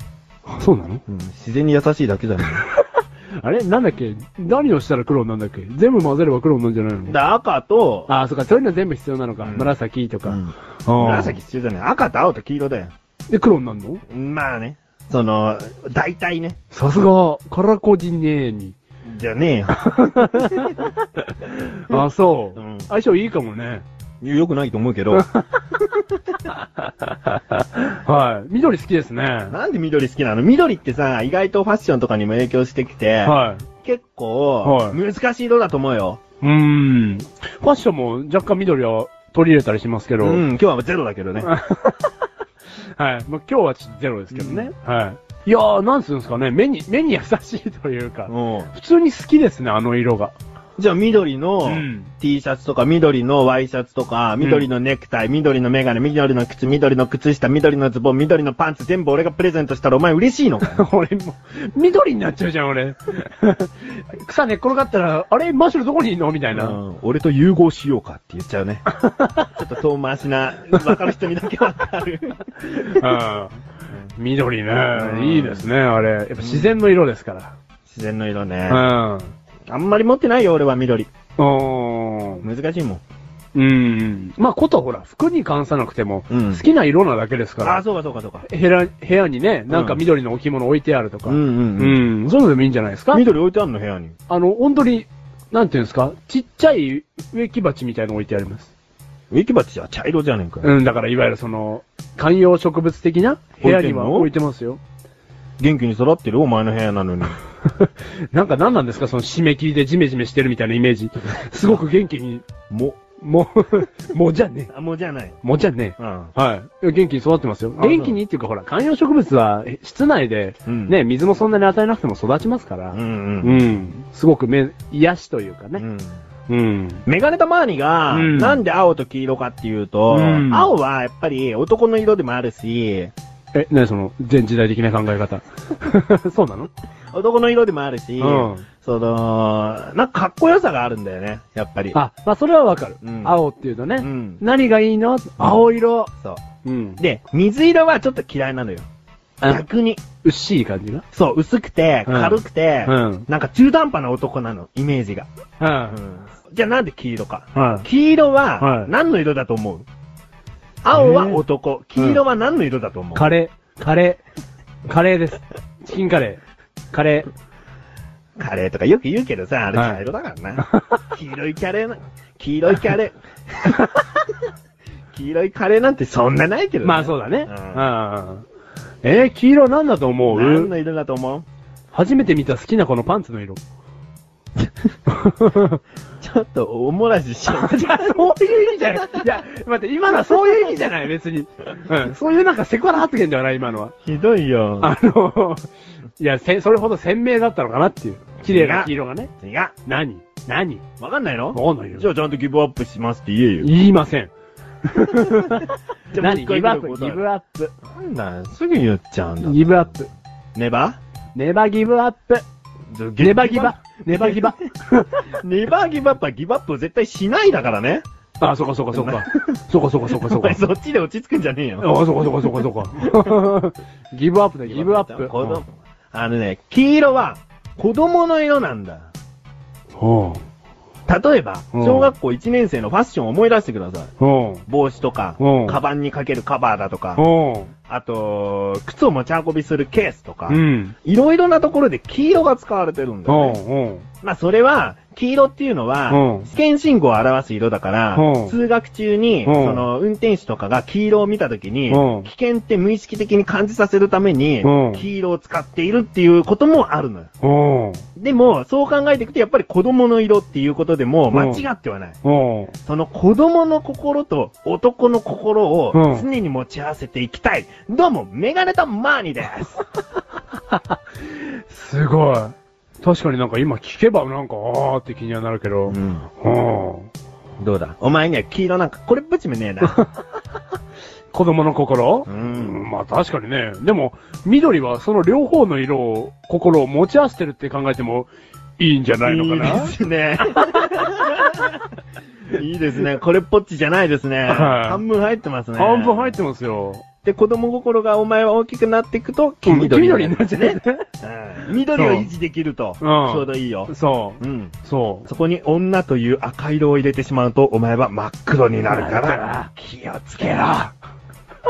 あそうなのうん。自然に優しいだけだね。あれなんだっけ何をしたら黒になるんだっけ全部混ぜれば黒になるんじゃないのだ、赤と、あー、そっか、そういうの全部必要なのか。うん紫とか。うんあー紫必要じゃない。赤と青と黄色だよ。で、黒になるのまあね。その、大体ね。さすが、カラコディネーに。じゃね あ、そう。うん相性いいかもね。えよ。よくないと思うけど。はい。緑好きですね。 なんで緑好きなの緑ってさ、意外とファッションとかにも影響してきて、はい。結構は、難しい色だと思うよ。うーん。ファッションも若干緑は取り入れたりしますけど。うはい。ん、今日はゼロだけどね。まあ、今日はちょっとゼロですけどね。はい。いやー、なんつうんですかね。目に、目に優しいというか。うん。普通に好きですね、あの色が。 じゃあ、緑のうん T シャツとか、緑のワイシャツとか、緑のネクタイ、緑のメガネ、緑の靴、緑の靴下、緑のズボン、緑のパンツ、全部俺がプレゼントしたらお前嬉しいのか俺も、緑になっちゃうじゃん、俺。 草寝っ転がったら、あれ、マッシュルどこにいんのみたいな。うん、俺と融合しようかって言っちゃう ね。ちょっと遠回しな、わかる人にだけわかる。 うん緑うんね。いいですね、あれ。やっぱ自然の色ですか自然の色ね。ら。あんまり持ってないよ、俺は緑。うん。うん。難しいもん。うん。まあ、ことはほら、服に関さなくても、うん好きな色なだけですかああ、ら。そうかそうかそうか。部屋、部屋にね、なんか緑の置物置いてあるとか。うんうんううん。ん。そういうのでもいいんじゃないですか緑置いてあんの、部屋に。あの、本当に、なんていうんですかちっちゃい植木鉢みたいの置いてあります。植木鉢じゃ茶色じゃねえかよ。うん、だからいわゆるその、観葉植物的な部屋には置置いいてますよ。元気に育ってるお前の部屋なのに。なんか何なんですかその締め切りでジメジメしてるみたいなイメージ。 すごく元気に、も。もう、 もうじゃねえ。あ、もうじゃない。もうじゃねうん。え。はい。いや元気に育ってますよ。あそう元気にっていうかほら、観葉植物はえ室内で、うんね、水もそんなに与えなくても育ちますから、うんううん。ん。すごくめ、癒しというかね。うん。メガネたまわりが、うんなんで青と黄色かっていうと、うん青はやっぱり男の色でもあるし、え、ねその、全時代的な考え 方。そうなの男の色でもあるし、うんその、なんかかっこよさがあるんだよね、やっぱり。あ、まあそれはわかる。うん青っていうとね、うん何がいいの青色。そう。うん。で、で、水色はちょっと嫌いなのよ。あ逆に。薄い感じが。そう、薄くて、うん軽くて、うんなんか中途半端な男なの、イメージが。う。うんんじゃあなんで黄色か。はい。黄色ははい何の色だと思う、青は男、黄色は何の色だと思う、カレー、カレカレーです。チキンカレー。カレー。カレーとかよく言うけどさ、あれはい茶色だか らな。黄色いカレーな、黄色いカレ ー。黄色いカレーなんてそんなないけどねまあそうだね。んうん。えー、黄色なんだと思何うの色だと思う初めて見た好きなこのパンツの 色。ちょっとおもらししちゃ う。じゃあ、そういう意味じゃない。いや、待って、今のはそういう意味じゃない、別に。うん、そういうなんかセクハラ発言ではない、今のは。ひどいよ。あの、いや、せ、それほど鮮明だったのかなっていう。綺麗な黄色がね。違う。何何わかんないのわかんないよじゃあちゃんとギブアップしますって言えよ。言いません。じゃあ何もうギ一回ブアッ言うプ、ことあギるブアップ。なんだ、すぐ言っちゃうんだ。ギブアップ。ネバネバギブアップ。ネバギバ。。ネバギバ。 ネバーギブアップはギブアップを絶対しないだからね。あ、そうかそうかそうか。そうかそうかそうかそおうか前。そっちで落ち着くんじゃねえよ。あ、そうかそうかそうかそうか。 ギブアップだ、ギブアップ。子供あのね、黄色は子供の色なんだ。うん。例えば、うん小学校1年生のファッションを思い出してください。うん。帽子とかうん、カバンにかけるカバーだとか、うん。あと、靴を持ち運びするケースとかう、ん。いろいろなところで黄色が使われてるんだうよね。ん。うん。まあそれは、黄色っていうのはう、ん試験信号を表す色だからう、ん通学中に、うんその、運転手とかが黄色を見た時にうん、危険って無意識的に感じさせるためにうん、黄色を使っているっていうこともあるのよ。うん。でも、そう考えていくと、やっぱり子供の色っていうことでも、間違ってはない。うん。その子供の心と男の心をうん常に持ち合わせていきたい。どうも、メガネタマー ニです。すごい。確かになんか今聞けばなんか、あーって気にはなるけど。ん、うん。どうだお前には黄色なんか、これっぽっちもねえ な。子供の心うんまあ確かにね。でも、緑はその両方の色を、心を持ち合わせてるって考えてもいいんじゃないのかないいで すね。いいですね。これっぽっちじゃないですね。はい半分入ってますね。。半分入っててますよ。で、子供心がお前は大きくなっていくと、黄黄緑緑ににななっっちちゃゃううねね。。うん緑を維持できると、ちょうどいいよ。そうん。う。そう。そこに女という赤色を入れてしまうと、お前は真っ黒になるかだからら、気をつ けろ。